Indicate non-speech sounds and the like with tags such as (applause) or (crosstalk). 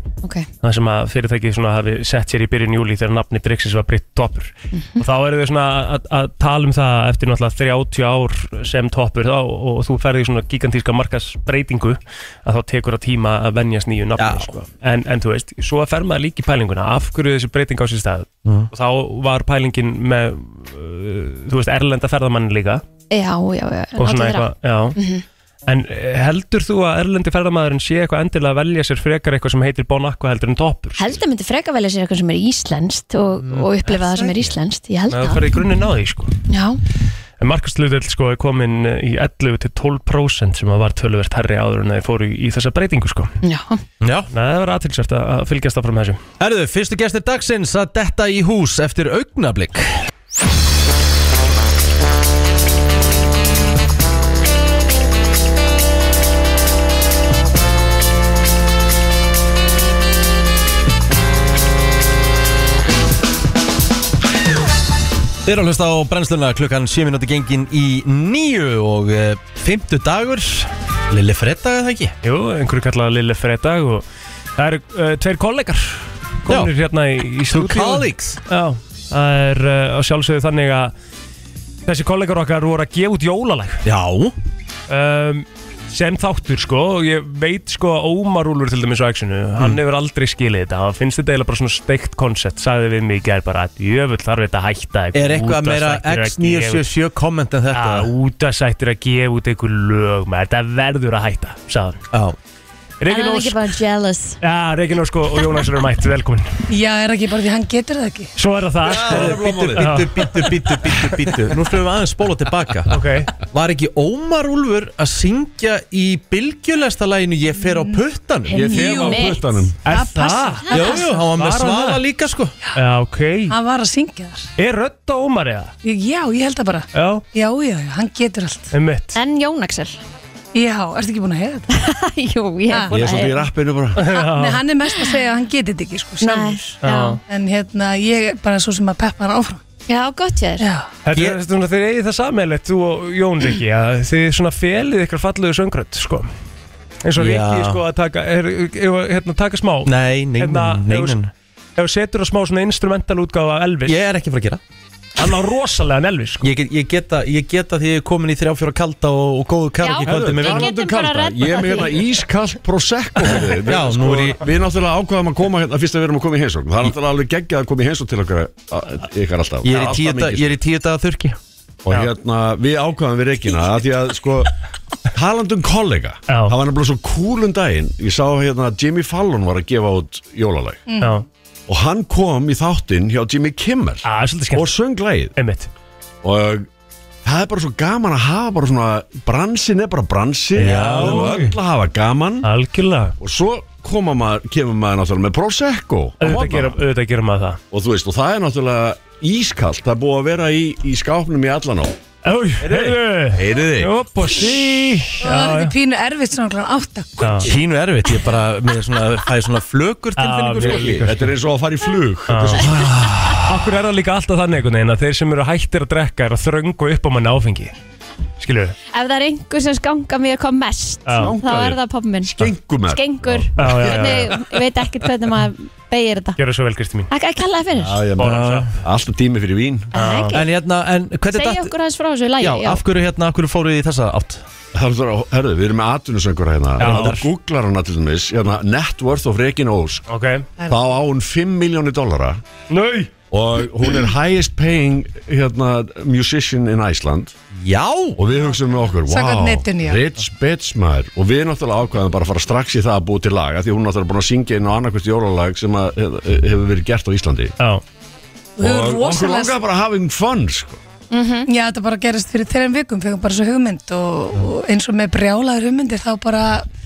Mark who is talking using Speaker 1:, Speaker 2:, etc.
Speaker 1: Ok,
Speaker 2: það sem að fyrirtækið svona hafi sett sér í byrjun júli þegar nafni Drixis var breytt toppur og þá eru við svona að, að tala um það eftir náttúrulega 30 ár sem toppur þá og, og þú ferði í svona gigantíska markasbreytingu að þá tekur það tíma að venjast nýju
Speaker 3: Já.
Speaker 2: nafni sko. en, en þú veist, svo fer maður líka í pælinguna af hverju þessi breyting á sér stað og þá var pælingin með uh, þú veist, erlenda ferðamann líka
Speaker 1: já, já, já. Láttu
Speaker 2: og svona
Speaker 1: þeirra.
Speaker 2: eitthvað, já
Speaker 1: Mhm.
Speaker 2: En eh, heldur þú að erlendi ferðamaðurinn sé eitthvað endilega að velja sér frekar eitthvað sem heitir Bon Aqua heldur en toppur?
Speaker 1: held að myndi freka velja sér eitthvað sem er íslenskt og, og upplifa það sem er íslenskt ég held
Speaker 2: Mm. Nei,
Speaker 1: það
Speaker 2: það fyrir í grunninn á því sko
Speaker 1: já,
Speaker 2: En markastlutell sko er komin eh, í 11 til 12% sem að var töluvert herri áður en að þið fóru í, í þessa breytingu sko
Speaker 1: já,
Speaker 3: Já.
Speaker 2: Nei, það var aðtilsvært að að fylgjast áfram með þessu
Speaker 3: Herðu, fyrstu gestir dagsins að detta í hús eftir augnablik Þið eru að hlusta á brennsluna klukkan 7 minúti gengin í 9 og eh, 5. dagur Lilli fredag er það ekki?
Speaker 2: Jú, einhverju kallaði Lille Fredag og það eru uh, tveir kollegar kominir hérna í, í stúdíu
Speaker 3: Colleagues
Speaker 2: Já, það er uh, á sjálfsögðu þannig að þessi kollegar okkar voru að gefa út jólalag
Speaker 3: Já
Speaker 2: um, sem þáttur sko og ég veit sko að Ómar Úlfur til dæmis á Exinu,
Speaker 3: Mm.
Speaker 2: hann hefur aldrei skilið þetta hann finnst þetta eiginlega bara svona steikt koncept sagði við mig í gær bara að jöfull þarf þetta að hætta
Speaker 3: Er eitthvað meira X977 komment en þetta?
Speaker 2: að útasættir að gefa út einhver lög maður, þetta verður að hætta sagði
Speaker 3: Já
Speaker 1: en hann
Speaker 2: hann
Speaker 1: er ekki bara jealous
Speaker 2: Já, Regin Ósk og og Jónas eru mætt, velkomin
Speaker 4: Já, er ekki bara því hann getur það ekki
Speaker 2: Svo er það það
Speaker 3: Býtu, býtu, býtu, býtu, býtu, býtu Nú slumum við aðeins spóla tilbaka
Speaker 2: Ok,
Speaker 3: Var ekki Ómar Úlfur að syngja í bylgjulesta læginu Ég fer á puttanum?
Speaker 5: Mm. Ég þef á
Speaker 4: mitt.
Speaker 5: puttanum
Speaker 2: er
Speaker 4: Það passar.
Speaker 2: það?
Speaker 3: Jú, jú, hann var
Speaker 2: Var
Speaker 3: með
Speaker 2: hann
Speaker 3: svala
Speaker 2: það?
Speaker 3: líka sko
Speaker 2: Já, ok
Speaker 4: Hann var að syngja þar
Speaker 2: Er rödd á Ómar eða?
Speaker 4: Ég- Já, ég held það bara
Speaker 2: Já,
Speaker 4: Já, já, já, hann getur allt
Speaker 2: um mitt
Speaker 1: en Jón Axel
Speaker 4: Já, ertu ekki búin að heyra þetta?
Speaker 1: (laughs) jú, ég er
Speaker 4: Ha.
Speaker 5: Ég
Speaker 1: búin
Speaker 5: er
Speaker 1: að
Speaker 5: svolítið í rappinu (laughs) bara
Speaker 4: Nei, hann er mest að segja að hann getur þetta ekki sko,
Speaker 1: Nei,
Speaker 4: sjálfur.
Speaker 1: já.
Speaker 4: En hérna, ég er bara svo sem að peppa hann áfram
Speaker 1: já, gott ég er
Speaker 4: Já,
Speaker 2: Þetta
Speaker 3: Ég-
Speaker 2: er svona þeir eigið það sammeilegt þú og Jón Riki að þið svona felið ykkur fallegu söngrönd sko eins og
Speaker 3: Já.
Speaker 2: Riki sko að taka er, er, hérna, taka smá
Speaker 3: Nei, nei, nei,
Speaker 2: Hérna,
Speaker 3: nei,
Speaker 2: ef þú-
Speaker 3: nei.
Speaker 2: ef þú setur að smá svona instrumental útgáfa af Elvis
Speaker 3: Ég er ekki að fara að gera
Speaker 2: hann á rosalega Elvis sko
Speaker 3: Ég, get, ég, geta, ég geta því ég er komin í þrjá fjóra kalda og, og góðu karaki
Speaker 1: Já.
Speaker 3: kvöldi með
Speaker 1: Við
Speaker 3: vinnum
Speaker 1: getum bara
Speaker 5: kalda.
Speaker 1: reddað
Speaker 5: Ég er með
Speaker 1: því.
Speaker 5: hérna ískalt prosecco fyrir þig. Við- sko-
Speaker 3: Já, nú er ég-
Speaker 5: Við náttúrulega ákvaðum að koma hérna Fyrst að við erum að koma í heimsókn Það er náttúrulega alveg geggjað að koma í heimsókn til okkar að- Ykkar alltaf
Speaker 3: Ég er í
Speaker 5: Alltaf
Speaker 3: tíu daga-
Speaker 5: mikið.
Speaker 3: ég er í tíu daga þurki
Speaker 5: Og hérna, við ákvaðum við Regina að Því að sko Taland um kollega
Speaker 2: Já.
Speaker 5: Það var nefnilega svo cool um daginn Ég sá hérna að Jimmy Fallon var að gefa út jólalag
Speaker 2: Mm. Já,
Speaker 5: Og hann kom í þáttinn hjá Jimmy Kimmel
Speaker 2: Á, það er svolítið
Speaker 5: Og
Speaker 2: skemmt
Speaker 5: söng lagið
Speaker 2: Einmitt
Speaker 5: Og það er bara svo gaman að hafa bara svona Bransin er bara bransi
Speaker 2: Já.
Speaker 5: Við erum öll að hafa gaman
Speaker 2: Algjörlega
Speaker 5: Og svo koma maður, kemur maður náttúrulega með Prosecco á
Speaker 2: Auðvitað
Speaker 5: morgnana.
Speaker 2: gera, auðvitað gera maður það
Speaker 5: Og þú veist, og það er náttúrulega ískalt Það er búið að vera í, í skápnum í allan á
Speaker 2: Æj, heyrðu
Speaker 5: Heyriði
Speaker 2: Jóp og sí
Speaker 4: Það
Speaker 2: já.
Speaker 4: er pínu erfitt svona kláðan átta
Speaker 2: Já.
Speaker 3: Pínu erfitt, ég bara með svona, fæ svona flökur tilfinningu
Speaker 2: mér
Speaker 3: sko.
Speaker 2: líka.
Speaker 5: Þetta er eins og að fara í flug Þetta er svo
Speaker 2: Akkur er það líka alltaf þannig einhvern veginn að þeir sem eru hættir að drekka er að þröngu upp á manni áfengi Skilju
Speaker 1: Ef það er einhver sem skanga mér kom mest
Speaker 2: Já.
Speaker 1: þá er það pappi minn
Speaker 5: gengumert
Speaker 1: Skengur
Speaker 2: Já, já, já, já.
Speaker 1: Hvernig, Ég veit ekkert hvernig maður beigir þetta
Speaker 2: Gjör það svo vel Kristi mín
Speaker 1: Það er kallað fyrir
Speaker 5: Já, ég meina,
Speaker 2: Bara-
Speaker 5: Alltaf tími fyrir vín
Speaker 1: Ah, Það er ekki.
Speaker 3: En hérna, en hvernig
Speaker 1: Segja okkur aðeins frá þessu lægi
Speaker 3: Já, af hverju hérna, af hverju fóruð þið í þessa átt?
Speaker 5: Það er að, herðu, við erum með atvinnusöngur hérna
Speaker 2: Já.
Speaker 5: Og þú googlar hana til dæmis hérna, Net worth of Regin Ósk
Speaker 2: Ok
Speaker 5: Þá á hún 5 miljónir dollara
Speaker 2: Nei
Speaker 5: Og hún er highest paying hérna, musician in Iceland
Speaker 3: Já
Speaker 5: Og við hugsaum með okkur,
Speaker 4: Samkvæmt
Speaker 5: wow,
Speaker 4: netinu, já.
Speaker 5: rich bitch maður Og við náttúrulega ákvæðum bara að fara strax í það að búa til lag af Því að hún er náttúrulega búin að syngja inn á annarkvist jólalag Sem að, hef- hefur verið gert á Íslandi
Speaker 2: Já
Speaker 4: Þú hefur
Speaker 5: Og okkur
Speaker 4: rosalega
Speaker 5: langaði bara að hafa um fun sko.
Speaker 1: Mhm.
Speaker 4: Já, þetta bara gerist fyrir þeirra vikum, fegum bara svo hugmynd og, og eins og með brjálaður hugmyndir þá bara